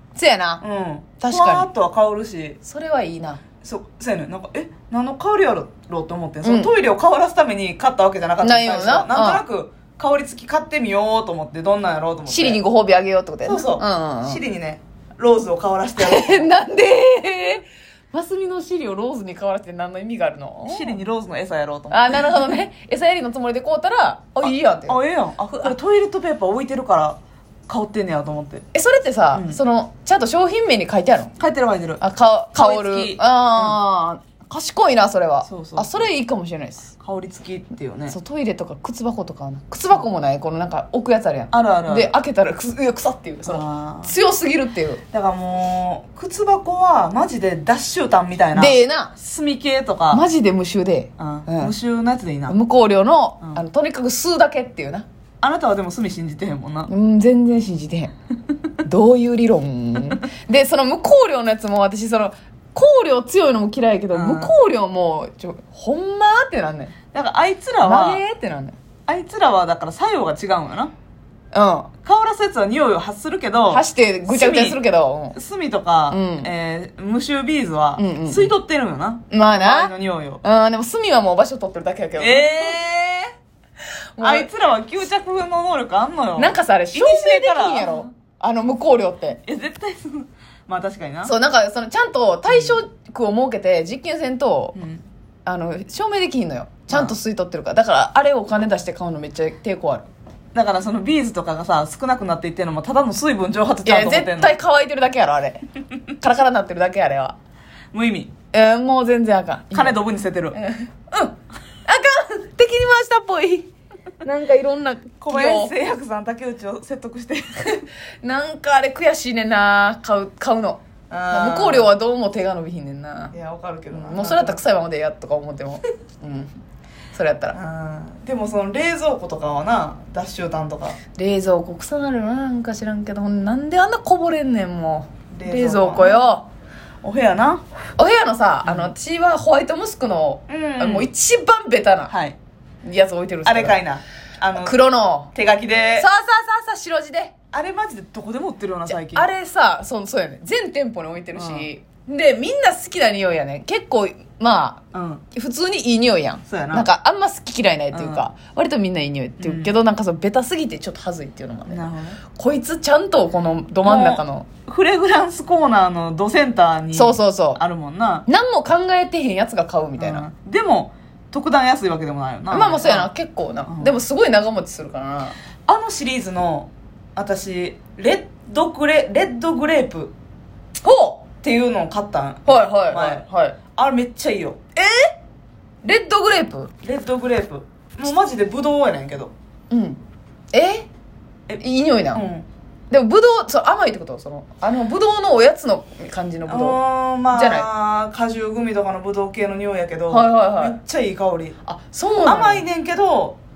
せやうな。う確んかにふわーっとは香るしそれはいいな。そうそうやねんなんかえ何の香りやろうと思ってんそうんのトイレを香らすために買ったわけじゃなかったないよな最初はなんとなく香り付き買ってみようと思ってどんなんやろうと思ってシリにご褒美あげようってことやそな。んうそう、んんシリにねローズを香らしてや ろうなんでマスミのシリをローズに変わらせて何の意味があるのシリにローズの餌やろうと思ってあ、なるほどね。餌やりのつもりでこうたら、あ、いいやんって。あええやんあこれトイレットペーパー置いてるから香ってんねやと思ってえ、それってさう、んその、ちゃんと商品名に書いてあるの書いてる書いてるあ、か、香香りる付。きあー、賢いな、それはそうそう。そうあ、それいいかもしれないです。香り付きっていうねそうトイレとか靴箱とかはな靴箱もないこのなんか置くやつあるやんあるあるあるで開けたらくすいや臭っていうそのあー強すぎるっていうだからもう靴箱はマジで脱臭炭みたいなでええな炭系とか、マジで無臭でうんうん無臭のやつでいいな無香料の,、うんあのとにかく吸うだけっていうなあなたはでも炭信じてへんもんなうん全然信じ てへんどういう理論でその無香料のやつも私その香料強いのも嫌いやけど、うん無香料もちょほんまーってなんねんだからあいつらなはげーってなんねんあいつらはだから作用が違うんよなう香らすやつは匂いを発するけんど走ってぐちゃぐちゃするけど、炭とか、うんえー無臭ビーズはうんうん吸い取ってるんよな、うんまあ周りなの匂いをうんでも炭はもう場所取ってるだけやけどええもうあいつらは吸着の能力あんのよなんかさあれ証明できんやろあの無香料ってえ絶対その まあ確かになそうなんかそのちゃんと対象区を設けて実験せんと、うんあの証明できひんのよちゃんと吸い取ってるからだからあれお金出して買うのめっちゃ抵抗あるだからそのビーズとかがさ少なくなっていってるのもただの水分蒸発いちゃうやと思ってん絶の対乾いてるだけやろあ れカラカラになってるだけやあれは無意味えーもう全然あかん金ドブに捨ててるうんあかんり回したっぽいなんかいろんな小林製薬さん竹内を説得して なんかあれ悔しいねんな買う買うのあー向こう量はどうも手が伸びひんねんないやわかるけどなもうそれやったら臭いままでええやとか思って もうんそれやったらうんでもその冷蔵庫とかはな脱臭炭とか冷蔵庫臭なるななんか知らんけどほんでなんであんなこぼれんねんもう冷冷蔵蔵庫庫よお部屋なお部屋のさ、あの私はホワイトムスクの、うんあもう一番ベタなはいやつ置いてるんですあけれどかいなあの黒の手書きさあでさあさあさあ白地であれマジでどこでも売ってるよな最近あれさそうそうやね全店舗に置いてるし、でみんな好きな匂いやね結構まあうん普通にいい匂いやんそうやなんかあんま好き嫌いないっていうか、割とみんないい匂いっていうけど、なんかそのベタすぎてちょっと恥ずいっていうのがねなるほどねこいつちゃんとこのど真ん中のフレグランスコーナーのドセンターにそうそうそうあるもんな何も考えてへんやつが買うみみたいな、でも特段安いわけでもないよなまあまあそうやな結構な、うんでもすごい長持ちするからなあのシリーズの私レッドグレレッドグレープほっていうのを買ったんうはいはいはいはいあれめっちゃいいよレッドグレープレッドグレープもうマジでブドウやねんけどうんええいい匂いな、うんでもブドウそう甘いってことそのあのブドウのおやつの感じのブドウはあーまあじゃ果汁グミとかのブドウ系の匂いやけど、いはいはめいっちゃいい香りあそうなの甘いねんけど